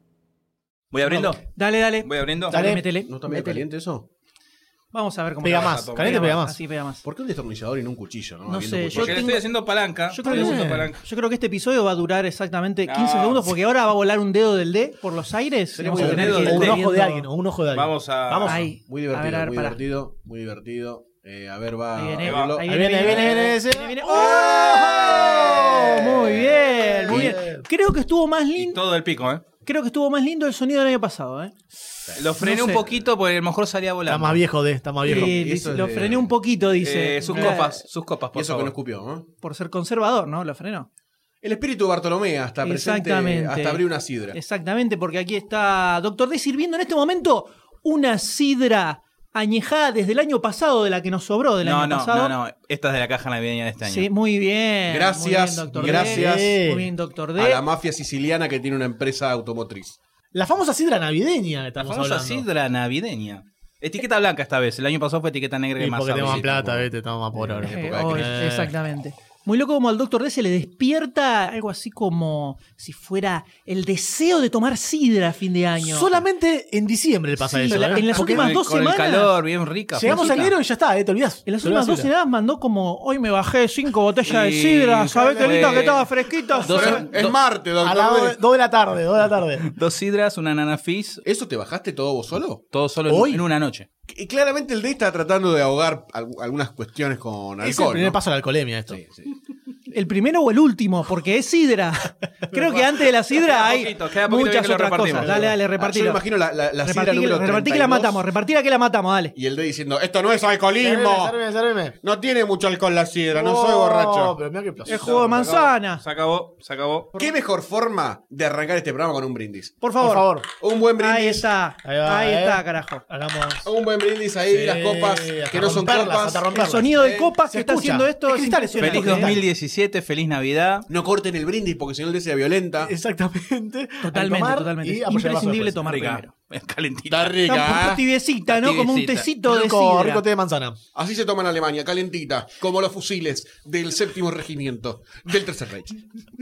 ¿Voy abriendo? Dale, dale. ¿Voy abriendo? eh, Dale, Dale. métele, ¿No está medio métele. caliente eso? Vamos a ver cómo Pega queda. más, Pega caliente pega más. Así pega más. ¿Por qué un destornillador y no un cuchillo? No, No Habiendo sé, cuchillo. Porque le tengo- estoy haciendo palanca. Yo creo, Le que, estoy haciendo eh, palanca. yo creo que este episodio va a durar exactamente 15 No. segundos porque ahora va a volar un dedo del D por los aires. y Sería vamos un a tener dedo que ir del O un D. viendo- ojo de alguien, o un ojo de alguien. Vamos a. Vamos. Ahí. Muy A ver, divertido, a ver, muy pará. divertido, muy divertido. Eh, a ver, va Ahí a viene, abrirlo. ahí Ahí viene, ahí viene, ahí viene ese. Viene, viene. ¡Oh! Muy bien, muy Bien. bien. Creo que estuvo más Y lindo, todo el pico, ¿eh? creo que estuvo más lindo el sonido del año pasado, ¿eh? Lo frené No sé. un poquito porque a lo mejor salía Está volando. más viejo de, está más viejo. Y y eso es lo de- frené un poquito, dice. Eh, sus Eh, copas, sus copas, Y por eso que no favor. escupió, ¿no? Por ser conservador, ¿no? Lo frenó. El espíritu de Bartolomé hasta presente, Exactamente. hasta abrir una sidra. Exactamente, porque aquí está Doctor D sirviendo en este momento una sidra añejada desde el año pasado, de la que nos sobró del No, año no, pasado. no, no. Esta es de la caja navideña de este año. Sí, muy bien. Gracias, Muy bien, Dr. D. gracias Muy bien, Doctor D. A la mafia siciliana que tiene una empresa automotriz. La famosa sidra navideña que La estamos famosa hablando. sidra navideña. Etiqueta blanca esta vez. El año pasado fue etiqueta negra Sí, y más porque sabor. tenemos más plata, vete, estamos más por ahora. Eh, época de hoy, crisis. exactamente. Muy loco como al Doctor D se le despierta algo así como si fuera el deseo de tomar sidra a fin de año. Solamente en diciembre le pasa Sí, eso. la- ¿eh? en las Con últimas el- dos con el semanas. calor, bien rica. Llegamos a fresquita. enero y ya está, eh, te olvidás. En las Te olvidás últimas dos de la sidra. semanas mandó como, hoy me bajé cinco botellas de Sí, sidra, ¿sabés qué fue- linda que estaba fresquita? Dos- Pero do- es Marte, A las doctor. do- dos de la tarde, dos de la tarde. Dos sidras, una nana fizz, ¿Eso te bajaste todo vos solo? todo solo en- Hoy. en una noche. Y claramente el D está tratando de ahogar al- algunas cuestiones con es el alcohol. primer ¿no? paso a la alcoholemia esto. Sí, sí. ¿El primero o el último? Porque es sidra. Creo que antes de la sidra Queda hay poquito, queda poquito bien muchas que lo otras repartimos. cosas. Dale, dale, Ah, Yo repartilo. imagino la, la, la sidra repartí, que, número repartí que la 32, matamos, repartí la que la matamos, dale. Y el D diciendo, esto no es alcoholismo. Sérveme, sérveme. No tiene mucho alcohol la sidra, no soy Oh, borracho. Pero mira qué Es placer. jugo de manzana. Se acabó, se acabó. ¿Qué mejor forma de arrancar este programa con un brindis? Por favor. Por favor. Un buen Ahí brindis. está. Ahí, Ahí va, eh. está, carajo. Hagamos. Un buen brindis ahí, Sí, las copas hasta que no son romperlas, copas. hasta El romperlas. sonido de Eh, copas se que está escucha. haciendo esto Es es cristal, es una impresionante. Feliz 2017, feliz Navidad. No corten el brindis porque si no el D se violenta. Exactamente. Totalmente, Al tomar totalmente. y Es apoyar el vaso imprescindible después. tomar Rica, primero. calentita. Está Está un rica, poco ¿eh? Ah. tibiecita, ¿no? Como un Tibiecita. tecito de Rico, sidra. rico té de manzana. Así se toma en Alemania, calentita, como los fusiles del séptimo regimiento del Tercer Reich.